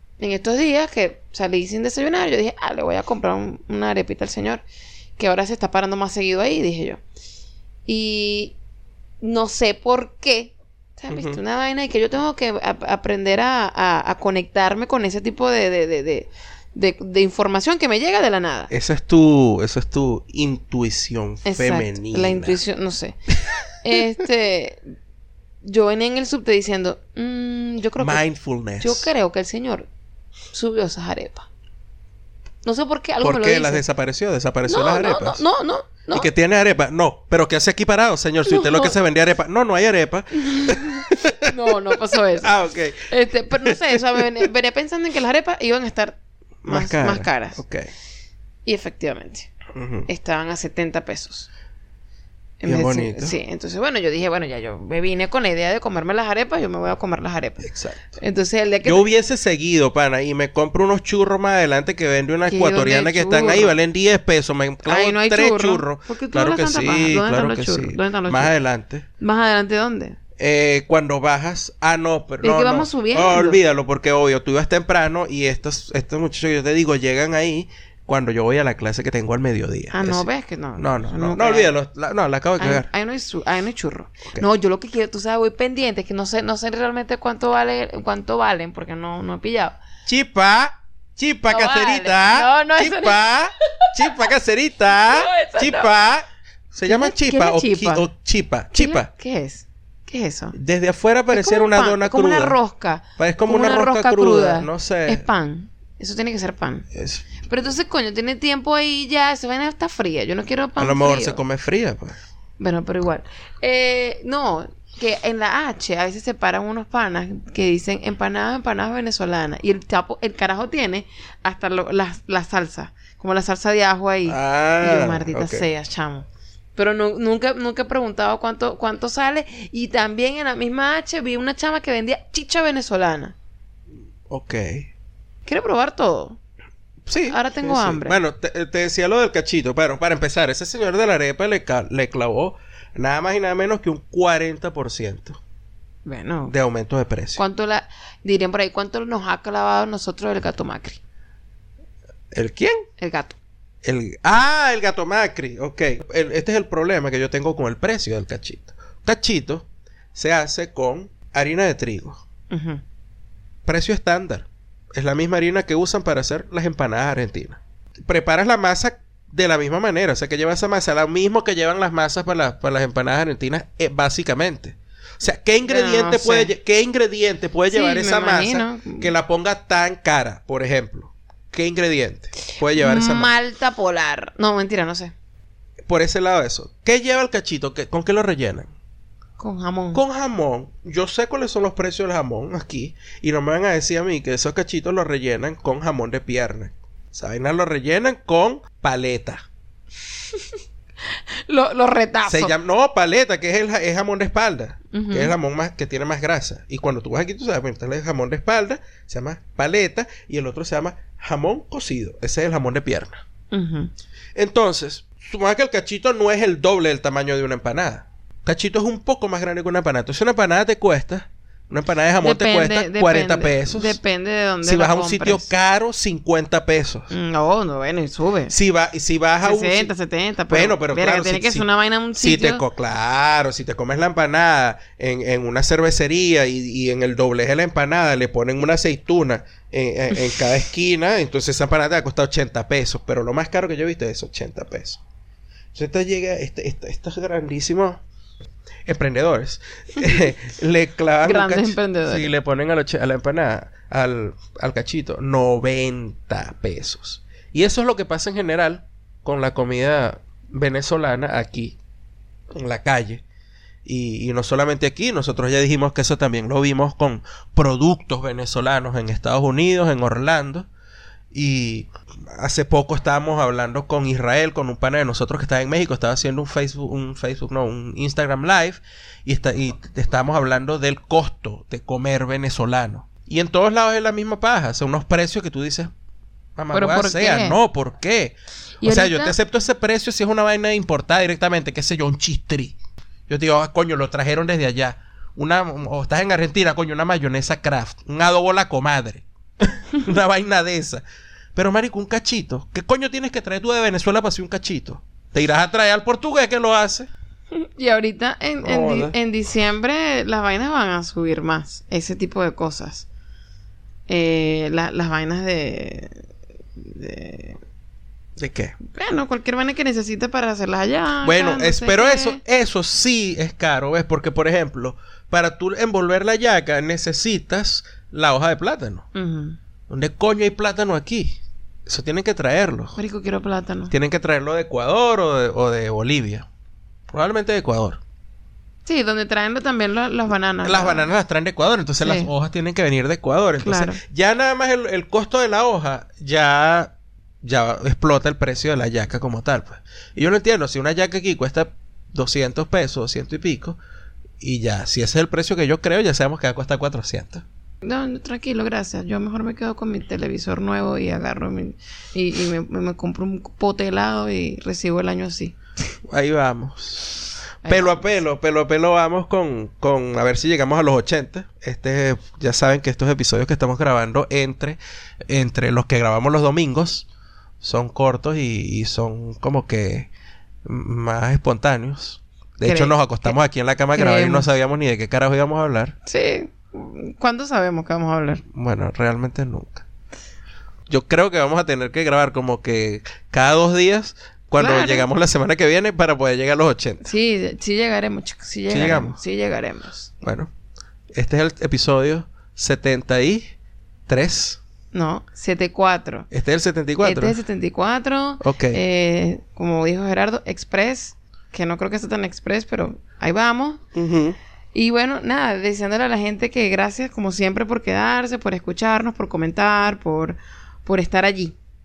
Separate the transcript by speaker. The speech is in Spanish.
Speaker 1: en estos días que salí sin desayunar, yo dije, ah, le voy a comprar un- una arepita al señor, que ahora se está parando más seguido ahí, dije yo. Y no sé por qué. O sea, ¿viste?
Speaker 2: Ujú.
Speaker 1: Una vaina y que yo tengo que ap- aprender a, a- a conectarme con ese tipo de, de, de, de, de- de información que me llega de la nada.
Speaker 2: Esa es tu, esa es tu intuición
Speaker 1: Exacto.
Speaker 2: femenina.
Speaker 1: La intuición, no sé. este, yo venía en el subte diciendo, "Mm, yo creo que
Speaker 2: Mindfulness.
Speaker 1: yo creo que el señor subió esas arepas. No sé por qué algo
Speaker 2: ¿Por
Speaker 1: me lo
Speaker 2: qué
Speaker 1: dice.
Speaker 2: las desapareció? ¿Desapareció
Speaker 1: no,
Speaker 2: las
Speaker 1: no,
Speaker 2: arepas?
Speaker 1: No, no, no.
Speaker 2: ¿Y que tiene arepa? No. ¿Pero qué hace aquí parado, señor? Si usted lo que se vendía arepa. No, no hay arepa.
Speaker 1: No, no pasó eso.
Speaker 2: Ah, ok.
Speaker 1: Este, pero no sé, o sea, ven- venía pensando en que las arepas iban a estar
Speaker 2: Más,
Speaker 1: Más-
Speaker 2: caras.
Speaker 1: más caras.
Speaker 2: Ok.
Speaker 1: y efectivamente
Speaker 2: Ujú.
Speaker 1: estaban a 70 pesos.
Speaker 2: Bien
Speaker 1: vez de-
Speaker 2: bonito.
Speaker 1: Sí, entonces bueno, yo dije, bueno, ya yo me vine con la idea de comerme las arepas, yo me voy a comer las arepas.
Speaker 2: Exacto.
Speaker 1: Entonces el día que
Speaker 2: Yo hubiese seguido, pana, y me compro unos churros más adelante que vende una
Speaker 1: Sí, ¿dónde hay
Speaker 2: ecuatoriana que están
Speaker 1: churros?
Speaker 2: ahí, valen 10 pesos. Me clavo
Speaker 1: Ay, no hay
Speaker 2: tres
Speaker 1: churros.
Speaker 2: churros.
Speaker 1: ¿Por qué tú
Speaker 2: Claro
Speaker 1: hablas
Speaker 2: que
Speaker 1: tanta
Speaker 2: sí,
Speaker 1: paja? ¿Dónde están
Speaker 2: claro
Speaker 1: los
Speaker 2: que sí.
Speaker 1: churros? ¿Dónde están los
Speaker 2: Más
Speaker 1: churros?
Speaker 2: adelante.
Speaker 1: más adelante dónde?
Speaker 2: Eh, cuando bajas, ah, no, pero
Speaker 1: Es
Speaker 2: no,
Speaker 1: que
Speaker 2: no.
Speaker 1: vamos subiendo.
Speaker 2: No, olvídalo, porque obvio, tú ibas temprano y estos, estos muchachos que yo te digo llegan ahí cuando yo voy a la clase que tengo al mediodía.
Speaker 1: Ah,
Speaker 2: Es
Speaker 1: no,
Speaker 2: decir,
Speaker 1: ves que no.
Speaker 2: No, no, no, no,
Speaker 1: nunca-
Speaker 2: olvídalo. La- no, la acabo de
Speaker 1: Ahí,
Speaker 2: cagar.
Speaker 1: ahí no hay su- ahí no hay churro.
Speaker 2: Ok.
Speaker 1: No, yo lo que quiero, tú sabes, voy pendiente, es que no sé, no sé realmente cuánto vale, cuánto valen, porque no, no he pillado.
Speaker 2: Chipa, chipa
Speaker 1: No
Speaker 2: caserita.
Speaker 1: vale. No, no, eso no.
Speaker 2: chipa, chipa caserita.
Speaker 1: No, eso no.
Speaker 2: chipa. Se
Speaker 1: ¿Qué
Speaker 2: llama
Speaker 1: es- qué es
Speaker 2: chipa
Speaker 1: la
Speaker 2: o, qui-
Speaker 1: chipa?
Speaker 2: o chipa.
Speaker 1: ¿Qué es la-
Speaker 2: Chipa.
Speaker 1: ¿Qué es? ¿Qué es eso?
Speaker 2: Desde afuera
Speaker 1: Es
Speaker 2: pareciera
Speaker 1: como
Speaker 2: una
Speaker 1: un pan,
Speaker 2: dona
Speaker 1: es como
Speaker 2: cruda.
Speaker 1: una rosca.
Speaker 2: Pa- Es como, una, rosca, cruda. No sé.
Speaker 1: Es pan. Eso tiene que ser pan.
Speaker 2: Es-
Speaker 1: Pero entonces, coño, tiene tiempo ahí ya. Esa vaina está fría. Yo no quiero pan
Speaker 2: a lo mejor
Speaker 1: frío.
Speaker 2: se come fría, pues.
Speaker 1: Bueno, pero igual. Eh, no, que en la H a veces se paran unos panas que dicen empanadas, empanadas venezolanas. Y el chapo, el carajo tiene hasta lo- las- la, salsa. Como la salsa de ajo ahí. y
Speaker 2: Ah,
Speaker 1: yo, maldita
Speaker 2: ok.
Speaker 1: sea, chamo. Pero nu- nunca, nunca he preguntado cuánto, cuánto sale. Y también en la misma H vi una chama que vendía chicha venezolana.
Speaker 2: Ok.
Speaker 1: Quiero probar todo.
Speaker 2: Sí.
Speaker 1: Ahora tengo
Speaker 2: sí, sí.
Speaker 1: hambre.
Speaker 2: Bueno, te, te decía lo del cachito, pero para empezar, ese señor de la arepa le, ca- le clavó nada más y nada menos que un 40%
Speaker 1: Bueno.
Speaker 2: de aumento de precio.
Speaker 1: ¿Cuánto la... Dirían por ahí, ¿cuánto nos ha clavado a nosotros el gato Macri?
Speaker 2: ¿El quién?
Speaker 1: El gato.
Speaker 2: El, ah, el gato Macri. Ok. El- este es el problema que yo tengo con el precio del cachito. Cachito se hace con harina de trigo.
Speaker 1: Ujú.
Speaker 2: Precio estándar. Es la misma harina que usan para hacer las empanadas argentinas. Preparas la masa de la misma manera. O sea, que lleva esa masa. Lo mismo que llevan las masas para, la- para las empanadas argentinas, eh, básicamente. O sea, ¿qué ingrediente,
Speaker 1: sé.
Speaker 2: puede, lle- ¿qué ingrediente puede
Speaker 1: Sí,
Speaker 2: llevar
Speaker 1: me
Speaker 2: esa masa
Speaker 1: imagino.
Speaker 2: que la ponga tan cara, por ejemplo? ¿Qué ingrediente puede llevar esa masa?
Speaker 1: Malta polar. No, mentira, no sé.
Speaker 2: Por ese lado eso. ¿Qué lleva el cachito? ¿Qué- ¿Con qué lo rellenan?
Speaker 1: Con jamón.
Speaker 2: Con jamón. Yo sé cuáles son los precios del jamón aquí. Y no me van a decir a mí que esos cachitos los rellenan con jamón de pierna. Saben, lo rellenan con paleta.
Speaker 1: Lo- Los retazos.
Speaker 2: Se llama, no, paleta, que es el ja- es jamón de espalda.
Speaker 1: Ujú.
Speaker 2: Que es el jamón más, que tiene más grasa. Y cuando tú vas aquí, tú sabes, bueno, este es el jamón de espalda, se llama paleta. Y el otro se llama jamón cocido. Ese es el jamón de pierna.
Speaker 1: Ujú.
Speaker 2: Entonces, supongamos que el cachito no es el doble del tamaño de una empanada. Cachito es un poco más grande que una empanada. Entonces, una empanada te cuesta, una empanada de jamón te cuesta 40
Speaker 1: depende-
Speaker 2: pesos.
Speaker 1: Depende de dónde
Speaker 2: Si
Speaker 1: la Mm.
Speaker 2: vas a un sitio
Speaker 1: compres.
Speaker 2: caro, 50 pesos.
Speaker 1: No, no, bueno, y sube.
Speaker 2: Si, va, y si vas a un
Speaker 1: 60,
Speaker 2: si-
Speaker 1: 70. Pero,
Speaker 2: Bueno, pero
Speaker 1: verga,
Speaker 2: claro,
Speaker 1: tiene
Speaker 2: si-
Speaker 1: que
Speaker 2: si-
Speaker 1: ser una vaina en un
Speaker 2: si
Speaker 1: sitio.
Speaker 2: te co- claro, si te comes la empanada en, en una cervecería y, y en el doblez de la empanada le ponen una aceituna en, en- en cada esquina, entonces esa empanada te va a costar 80 pesos, pero lo más caro que yo he visto es 80 pesos. Entonces te llega este- este- estos grandísimos emprendedores le clavan un
Speaker 1: Grandes
Speaker 2: cachi-
Speaker 1: emprendedores.
Speaker 2: sí, le ponen a la, che- a la empanada al, al cachito 90 pesos. Y eso es lo que pasa en general con la comida venezolana aquí en la calle. Y, y no solamente aquí, nosotros ya dijimos que eso también lo vimos con productos venezolanos en Estados Unidos, en Orlando. Y hace poco estábamos hablando con Israel, con un pana de nosotros que estaba en México, estaba haciendo un Facebook, un Facebook, no, un Instagram Live, y, está, y estábamos hablando del costo de comer venezolano. Y en todos lados es la misma paja, son unos precios que tú dices, mamá,
Speaker 1: ¿Pero por
Speaker 2: sea,
Speaker 1: qué?
Speaker 2: no, Oh, ¿por qué?
Speaker 1: Y
Speaker 2: o sea,
Speaker 1: ahorita-
Speaker 2: yo te acepto ese precio si es una vaina importada directamente, qué sé yo, un chistri. Yo te digo, ah, coño, lo trajeron desde allá. Una, o estás en Argentina, coño, una mayonesa craft, un adobo la comadre. una vaina de esa. Pero, marico, un cachito. ¿Qué coño tienes que traer tú de Venezuela para hacer un cachito? Te irás a traer al portugués que lo hace.
Speaker 1: Y ahorita en,
Speaker 2: No,
Speaker 1: en di-
Speaker 2: ¿verdad?
Speaker 1: en diciembre las vainas van a subir más. Ese tipo de cosas. Eh, la- las vainas de, de-
Speaker 2: ¿De qué?
Speaker 1: Bueno, cualquier vaina que necesites para hacerlas allá.
Speaker 2: Bueno,
Speaker 1: acá, no
Speaker 2: es-
Speaker 1: sé
Speaker 2: pero
Speaker 1: qué.
Speaker 2: eso, eso sí es caro, ¿ves? Porque, por ejemplo, para tú envolver la yaca necesitas la hoja de plátano.
Speaker 1: Ujú.
Speaker 2: ¿Dónde coño hay plátano aquí? Eso tienen que traerlo.
Speaker 1: Marico, quiero plátano.
Speaker 2: Tienen que traerlo de Ecuador o de, o de Bolivia. Probablemente de Ecuador.
Speaker 1: Sí, donde traen lo- también lo- las bananas.
Speaker 2: Las
Speaker 1: ¿no?
Speaker 2: bananas las traen de Ecuador, entonces
Speaker 1: Sí.
Speaker 2: las hojas tienen que venir de Ecuador. Entonces,
Speaker 1: Claro.
Speaker 2: ya nada más el, el costo de la hoja ya, ya explota el precio de la yaca como tal. Pues. Y yo lo entiendo, si una yaca aquí cuesta 200 pesos, 200 y pico, y ya, si ese es el precio que yo creo, ya sabemos que va a costar 400.
Speaker 1: No, no, tranquilo, gracias. Yo mejor me quedo con mi televisor nuevo y agarro mi... Y, y me, me- me compro un pote helado y recibo el año así.
Speaker 2: Ahí vamos.
Speaker 1: Ahí
Speaker 2: Pelo a pelo, pelo a pelo vamos con, con a ver si llegamos a los 80. Este, ya saben que estos episodios que estamos grabando entre, entre los que grabamos los domingos son cortos y, y son como que más espontáneos. De hecho,
Speaker 1: Cre-
Speaker 2: nos acostamos aquí en la cama a grabar y no
Speaker 1: creemos.
Speaker 2: sabíamos ni de qué carajo íbamos a hablar.
Speaker 1: Sí. ¿Cuándo sabemos que vamos a hablar?
Speaker 2: Bueno, realmente nunca. Yo creo que vamos a tener que grabar como que cada dos días cuando
Speaker 1: Claro.
Speaker 2: llegamos la semana que viene para poder llegar a los 80.
Speaker 1: Sí, sí llegaremos, chicos. Sí llegaremos.
Speaker 2: llegamos.
Speaker 1: Sí llegaremos.
Speaker 2: Bueno, este es el episodio 73.
Speaker 1: No, 74.
Speaker 2: Este es el 74.
Speaker 1: Este es 74.
Speaker 2: Ok.
Speaker 1: Eh, como dijo Gerardo, Express. Que no creo que sea tan Express, pero ahí vamos.
Speaker 2: Ujú.
Speaker 1: Y bueno, nada, deseándole a la gente que gracias como siempre por quedarse, por escucharnos, por comentar, por, por estar allí.